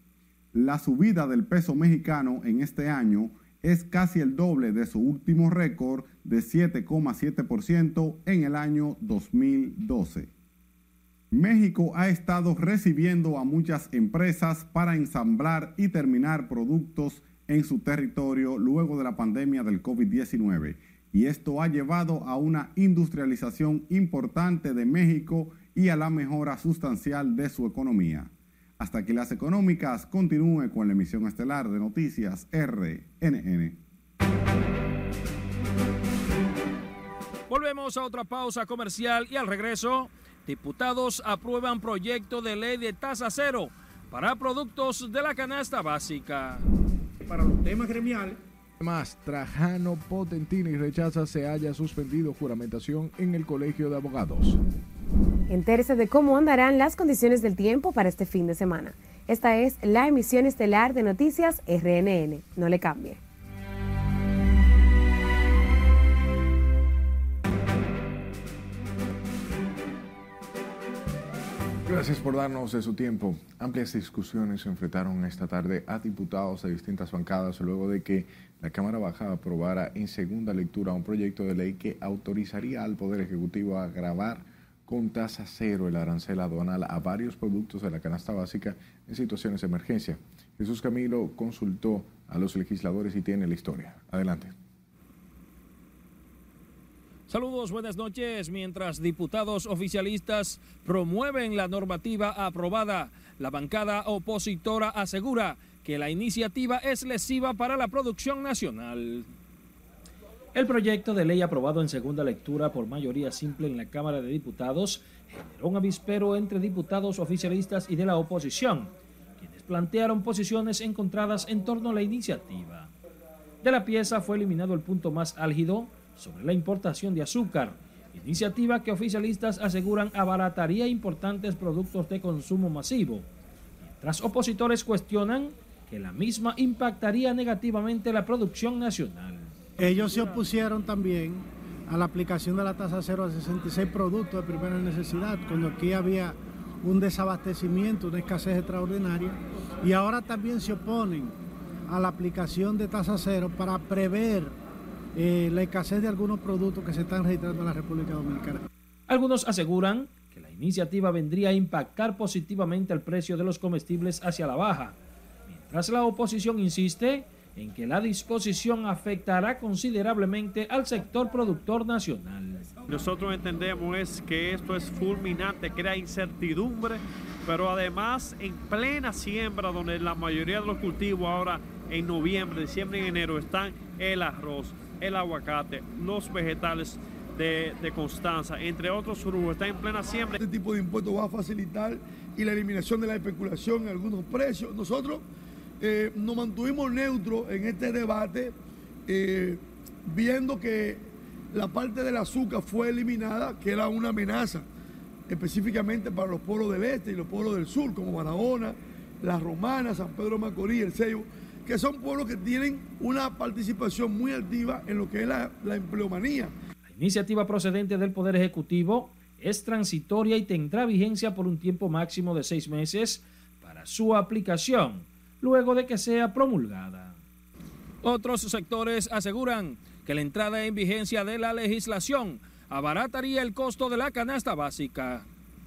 La subida del peso mexicano en este año es casi el doble de su último récord de 7,7% en el año 2012. México ha estado recibiendo a muchas empresas para ensamblar y terminar productos en su territorio luego de la pandemia del COVID-19 y esto ha llevado a una industrialización importante de México y a la mejora sustancial de su economía. Hasta que las económicas continúe con la emisión estelar de noticias RNN. Volvemos a otra pausa comercial y al regreso, diputados aprueban proyecto de ley de tasa cero para productos de la canasta básica. Para los temas gremiales Además, Trajano Potentini rechaza se haya suspendido juramentación en el Colegio de Abogados. Entérese de cómo andarán las condiciones del tiempo para este fin de semana. Esta es la emisión estelar de Noticias RNN. No le cambie. Gracias por darnos su tiempo. Amplias discusiones se enfrentaron esta tarde a diputados de distintas bancadas luego de que la Cámara Baja aprobara en segunda lectura un proyecto de ley que autorizaría al Poder Ejecutivo a grabar con tasa cero el arancel aduanal a varios productos de la canasta básica en situaciones de emergencia. Jesús Camilo consultó a los legisladores y tiene la historia. Adelante. Saludos, buenas noches. Mientras diputados oficialistas promueven la normativa aprobada, la bancada opositora asegura que la iniciativa es lesiva para la producción nacional. El proyecto de ley aprobado en segunda lectura por mayoría simple en la Cámara de Diputados generó un avispero entre diputados oficialistas y de la oposición, quienes plantearon posiciones encontradas en torno a la iniciativa. De la pieza fue eliminado el punto más álgido sobre la importación de azúcar, iniciativa que oficialistas aseguran abarataría importantes productos de consumo masivo, mientras opositores cuestionan que la misma impactaría negativamente la producción nacional. Ellos se opusieron también a la aplicación de la tasa cero a 66 productos de primera necesidad, cuando aquí había un desabastecimiento, una escasez extraordinaria, y ahora también se oponen a la aplicación de tasa cero para prever eh, la escasez de algunos productos que se están registrando en la República Dominicana. Algunos aseguran que la iniciativa vendría a impactar positivamente el precio de los comestibles hacia la baja, mientras la oposición insiste en que la disposición afectará considerablemente al sector productor nacional. Nosotros entendemos es que esto es fulminante, crea incertidumbre, pero además en plena siembra, donde la mayoría de los cultivos ahora en noviembre, diciembre y enero están el arroz, el aguacate, los vegetales de, de Constanza, entre otros rubros, están en plena siembra. Este tipo de impuesto va a facilitar y la eliminación de la especulación en algunos precios. Nosotros eh, nos mantuvimos neutros en este debate, eh, viendo que la parte del azúcar fue eliminada, que era una amenaza específicamente para los pueblos del este y los pueblos del sur, como Barahona, La Romana, San Pedro Macorís, El Ceibo, que son pueblos que tienen una participación muy activa en lo que es la empleomanía. La iniciativa procedente del Poder Ejecutivo es transitoria y tendrá vigencia por un tiempo máximo de seis meses para su aplicación luego de que sea promulgada. Otros sectores aseguran que la entrada en vigencia de la legislación abarataría el costo de la canasta básica.